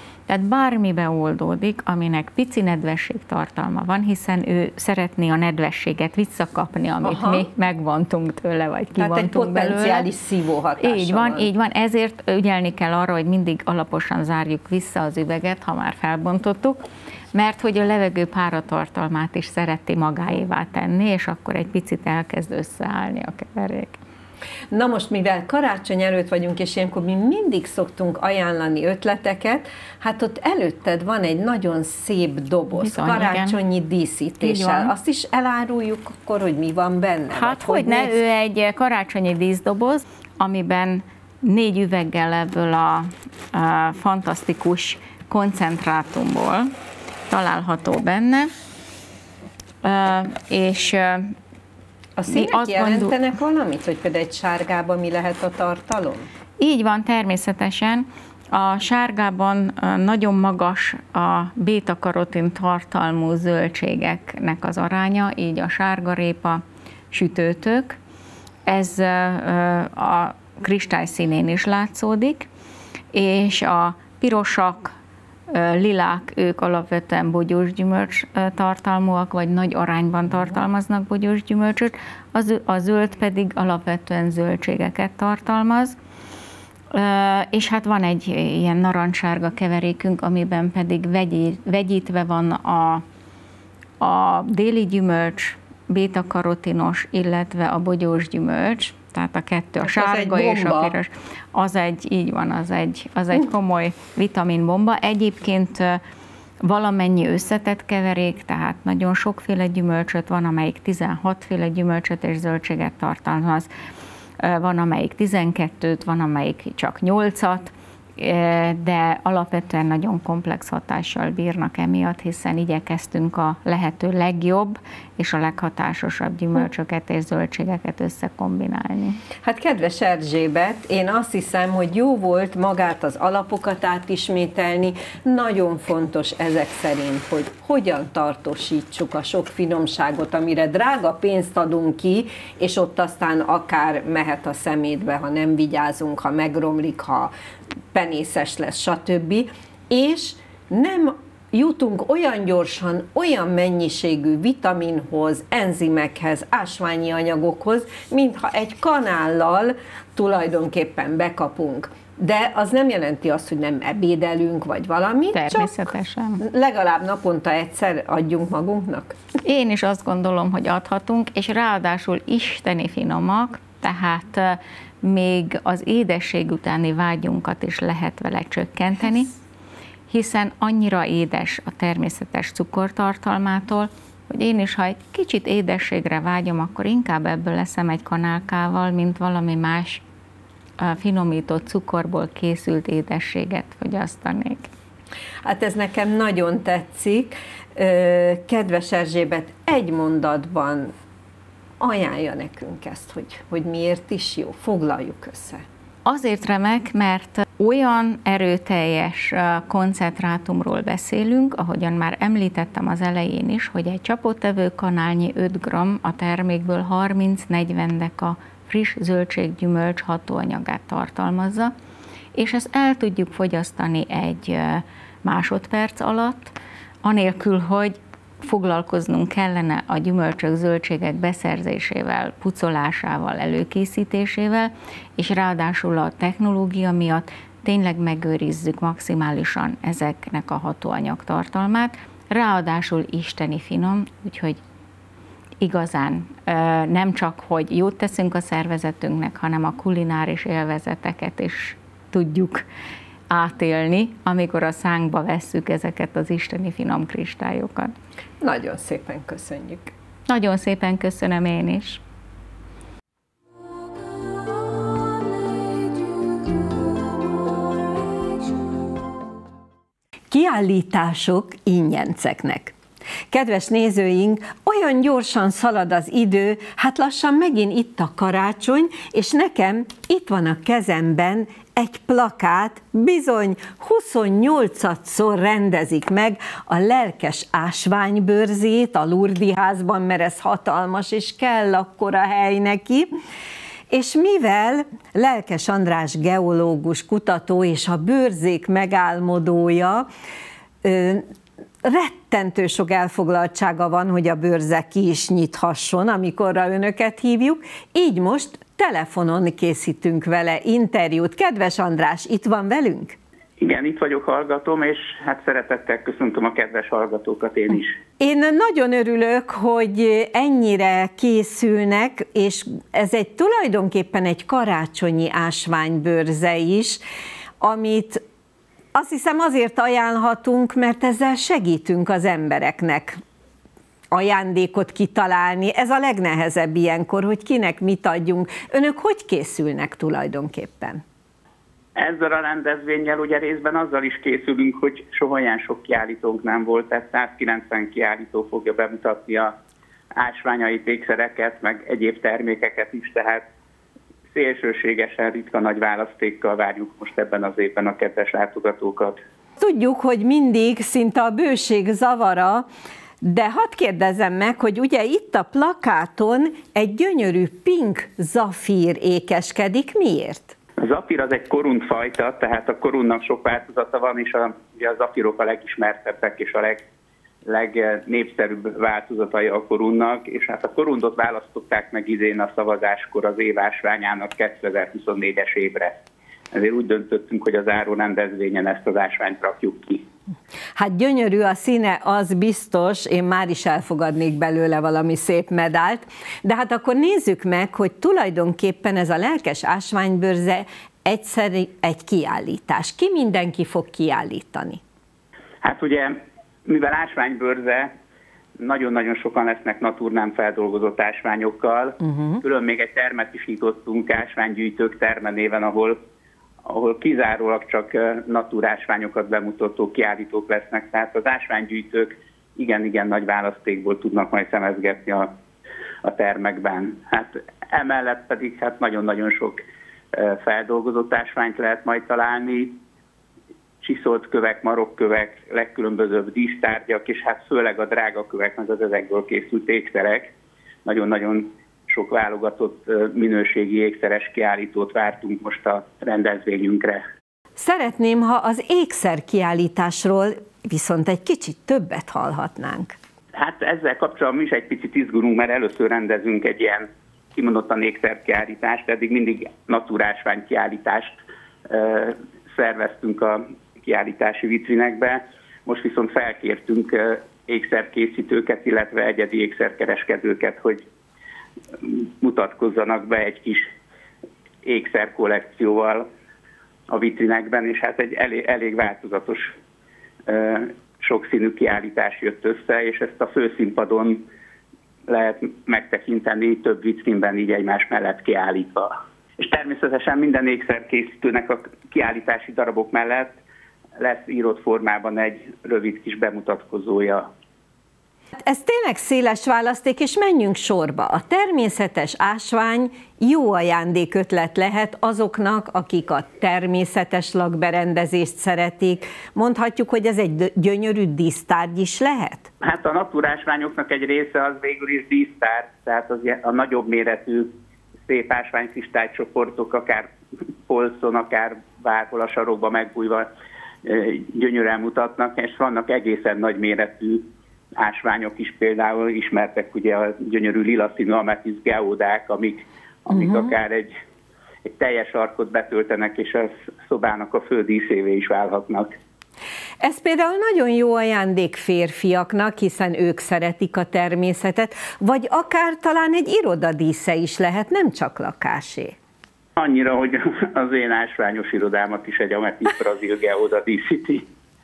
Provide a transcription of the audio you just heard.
Tehát bármibe oldódik, aminek pici nedvesség tartalma van, hiszen ő szeretné a nedvességet visszakapni, amit Aha. mi megvontunk tőle, vagy kivontunk belőle. potenciális szívóhatása Így van, van, így van. Ezért ügyelni kell arra, hogy mindig alaposan zárjuk vissza az üveget, ha már felbontottuk, mert hogy a levegő páratartalmát is szereti magáévá tenni, és akkor egy picit elkezd összeállni a keverék. Na most, mivel karácsony előtt vagyunk, és ilyenkor mi mindig szoktunk ajánlani ötleteket, hát ott előtted van egy nagyon szép doboz, Bizony, karácsonyi igen. díszítéssel. Azt is eláruljuk akkor, hogy mi van benne? Hát hogy ne, ő egy karácsonyi díszdoboz, amiben négy üveggel ebből a, a fantasztikus koncentrátumból található benne, és a színek azt jelentenek gondol... valamit, hogy például egy sárgában mi lehet a tartalom? Így van, természetesen. A sárgában nagyon magas a béta-karotin tartalmú zöldségeknek az aránya, így a sárgarépa, sütőtök. Ez a kristály színén is látszódik, és a pirosak, lilák, ők alapvetően bogyós gyümölcs tartalmúak, vagy nagy arányban tartalmaznak bogyós gyümölcsöt, a zöld pedig alapvetően zöldségeket tartalmaz. És hát van egy ilyen narancssárga keverékünk, amiben pedig vegyítve van a, a déli gyümölcs, béta-karotinos, illetve a bogyós gyümölcs, tehát a kettő, a hát sárga és a piros, az egy, így van, az egy, az egy komoly vitaminbomba. Egyébként valamennyi összetett keverék, tehát nagyon sokféle gyümölcsöt, van amelyik 16 féle gyümölcsöt és zöldséget tartalmaz, van amelyik 12-t, van amelyik csak 8-at, de alapvetően nagyon komplex hatással bírnak emiatt, hiszen igyekeztünk a lehető legjobb és a leghatásosabb gyümölcsöket és zöldségeket összekombinálni. Hát kedves Erzsébet, én azt hiszem, hogy jó volt magát az alapokat átismételni. Nagyon fontos ezek szerint, hogy hogyan tartósítsuk a sok finomságot, amire drága pénzt adunk ki, és ott aztán akár mehet a szemétbe, ha nem vigyázunk, ha megromlik, ha penészes lesz, stb. És nem jutunk olyan gyorsan, olyan mennyiségű vitaminhoz, enzimekhez, ásványi anyagokhoz, mintha egy kanállal tulajdonképpen bekapunk. De az nem jelenti azt, hogy nem ebédelünk, vagy valami. Természetesen. Csak legalább naponta egyszer adjunk magunknak. Én is azt gondolom, hogy adhatunk, és ráadásul isteni finomak, tehát még az édesség utáni vágyunkat is lehet vele csökkenteni, hiszen annyira édes a természetes cukortartalmától, hogy én is, ha egy kicsit édességre vágyom, akkor inkább ebből leszem egy kanálkával, mint valami más finomított cukorból készült édességet fogyasztanék. Hát ez nekem nagyon tetszik. Kedves Erzsébet, egy mondatban ajánlja nekünk ezt, hogy, hogy miért is jó? Foglaljuk össze. Azért remek, mert olyan erőteljes koncentrátumról beszélünk, ahogyan már említettem az elején is, hogy egy csapottevő kanálnyi 5 g a termékből 30-40 deka friss zöldséggyümölcs hatóanyagát tartalmazza, és ezt el tudjuk fogyasztani egy másodperc alatt, anélkül, hogy foglalkoznunk kellene a gyümölcsök, zöldségek beszerzésével, pucolásával, előkészítésével, és ráadásul a technológia miatt tényleg megőrizzük maximálisan ezeknek a hatóanyag tartalmát, ráadásul isteni finom, úgyhogy igazán nem csak, hogy jót teszünk a szervezetünknek, hanem a kulináris élvezeteket is tudjuk átélni, amikor a szánkba vesszük ezeket az isteni finom kristályokat. Nagyon szépen köszönjük. Nagyon szépen köszönöm én is. Kiállítások ingyenceknek. Kedves nézőink, olyan gyorsan szalad az idő, hát lassan megint itt a karácsony, és nekem itt van a kezemben egy plakát, bizony 28-szor rendezik meg a lelkes ásványbőrzét a Lurdi házban, mert ez hatalmas, és kell akkora hely neki. És mivel Lelkes András geológus, kutató és a bőrzék megálmodója, rettentő sok elfoglaltsága van, hogy a bőrze ki is nyithasson, amikorra önöket hívjuk, így most telefonon készítünk vele interjút. Kedves András, itt van velünk? Igen, itt vagyok, hallgatom, és hát szeretettel köszöntöm a kedves hallgatókat én is. Én nagyon örülök, hogy ennyire készülnek, és ez egy tulajdonképpen egy karácsonyi ásványbőrze is, amit azt hiszem azért ajánlhatunk, mert ezzel segítünk az embereknek ajándékot kitalálni. Ez a legnehezebb ilyenkor, hogy kinek mit adjunk. Önök hogy készülnek tulajdonképpen? Ezzel a rendezvényel ugye részben azzal is készülünk, hogy soha olyan sok kiállítónk nem volt, tehát 190 kiállító fogja bemutatni a ásványai ékszereket, meg egyéb termékeket is, tehát szélsőségesen ritka nagy választékkal várjuk most ebben az évben a kedves látogatókat. Tudjuk, hogy mindig szinte a bőség zavara, de hadd kérdezem meg, hogy ugye itt a plakáton egy gyönyörű pink zafír ékeskedik, miért? A zafír az egy fajta, tehát a korunnak sok változata van, és a, ugye a zafírok a legismertebbek és a leg, legnépszerűbb változatai a korunnak, és hát a korundot választották meg idén a szavazáskor az évásványának 2024-es évre. Ezért úgy döntöttünk, hogy az áró rendezvényen ezt az ásványt rakjuk ki. Hát gyönyörű a színe, az biztos, én már is elfogadnék belőle valami szép medált, de hát akkor nézzük meg, hogy tulajdonképpen ez a lelkes ásványbőrze egyszerű egy kiállítás. Ki mindenki fog kiállítani? Hát ugye mivel ásványbőrze, nagyon-nagyon sokan lesznek natúrnán feldolgozott ásványokkal. Uh-huh. Külön még egy termet is nyitottunk ásványgyűjtők termenéven, ahol, ahol kizárólag csak natúrásványokat bemutató kiállítók lesznek. Tehát az ásványgyűjtők igen-igen nagy választékból tudnak majd szemezgetni a, a termekben. Hát emellett pedig hát nagyon-nagyon sok feldolgozott ásványt lehet majd találni, csiszolt kövek, marokkövek, legkülönbözőbb dísztárgyak, és hát főleg a drága kövek, meg az ezekből készült ékszerek. Nagyon-nagyon sok válogatott minőségi ékszeres kiállítót vártunk most a rendezvényünkre. Szeretném, ha az ékszer kiállításról viszont egy kicsit többet hallhatnánk. Hát ezzel kapcsolatban is egy picit izgulunk, mert először rendezünk egy ilyen kimondottan ékszerkiállítást, eddig mindig naturásvány kiállítást szerveztünk a kiállítási vitrinekbe. Most viszont felkértünk ékszerkészítőket, illetve egyedi ékszerkereskedőket, hogy mutatkozzanak be egy kis ékszerkollekcióval a vitrinekben, és hát egy elég, elég változatos sokszínű kiállítás jött össze, és ezt a főszínpadon lehet megtekinteni több vitrinben így egymás mellett kiállítva. És természetesen minden ékszerkészítőnek a kiállítási darabok mellett lesz írott formában egy rövid kis bemutatkozója. Ez tényleg széles választék, és menjünk sorba. A természetes ásvány jó ajándékötlet lehet azoknak, akik a természetes lakberendezést szeretik. Mondhatjuk, hogy ez egy gyönyörű dísztárgy is lehet? Hát a naturásványoknak egy része az végül is dísztárgy, tehát az a nagyobb méretű szép ásványkristálycsoportok, akár polcon, akár bárhol a sarokba megbújva gyönyörűen mutatnak, és vannak egészen nagy méretű ásványok is például, ismertek ugye a gyönyörű lila színű ametisz geódák, amik, amik uh-huh. akár egy, egy teljes arkot betöltenek, és a szobának a fő díszévé is válhatnak. Ez például nagyon jó ajándék férfiaknak, hiszen ők szeretik a természetet, vagy akár talán egy irodadísze is lehet, nem csak lakásé. Annyira, hogy az én ásványos irodámat is egy ametis brazil geoda díszíti.